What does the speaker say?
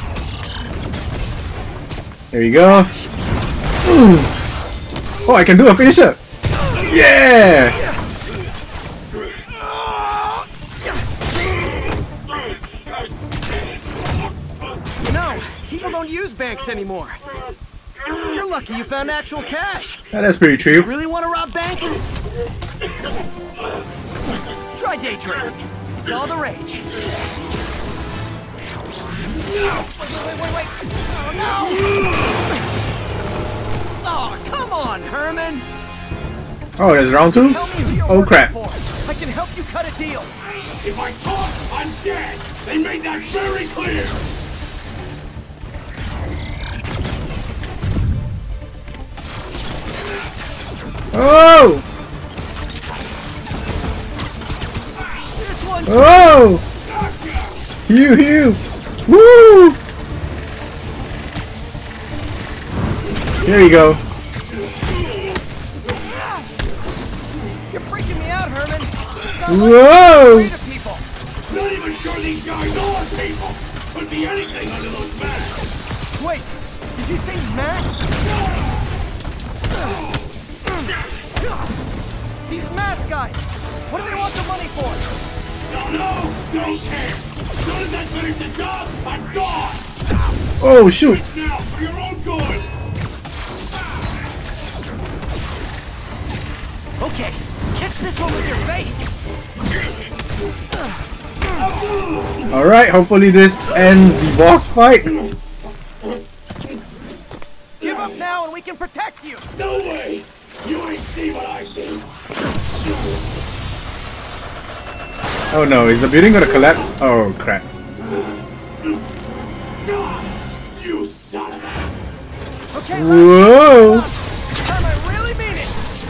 There we go. Ooh. Oh, I can do a finisher! Yeah! You know, people don't use banks anymore. You're lucky you found actual cash. Yeah, that's pretty true. Really want to rob banks? Try day trading. It's all the rage. Wait, wait, wait, wait. Oh, no! Oh, come on, Herman. Oh, there's round two? Tell me who you're Oh, crap. I can help you cut a deal. If I talk, I'm dead! They made that very clear! Oh! This one. Oh! Hew, hew! Woo! There you go. You're freaking me out, Herman. Whoa! you're afraid of people. Not even sure these guys are people! Could be anything under those masks! Wait, did you say mask? These guys. What do they want the money for? Don't know! Don't care! As soon as I finish the job, I'm gone! Oh, shoot! Now, for your own good! Okay, catch this one with your face. Alright, hopefully this ends the boss fight. Give up now and we can protect you. No way! You ain't see what I see! Oh no, is the building gonna collapse? Oh crap. You son of. Okay, Whoa! last time I really.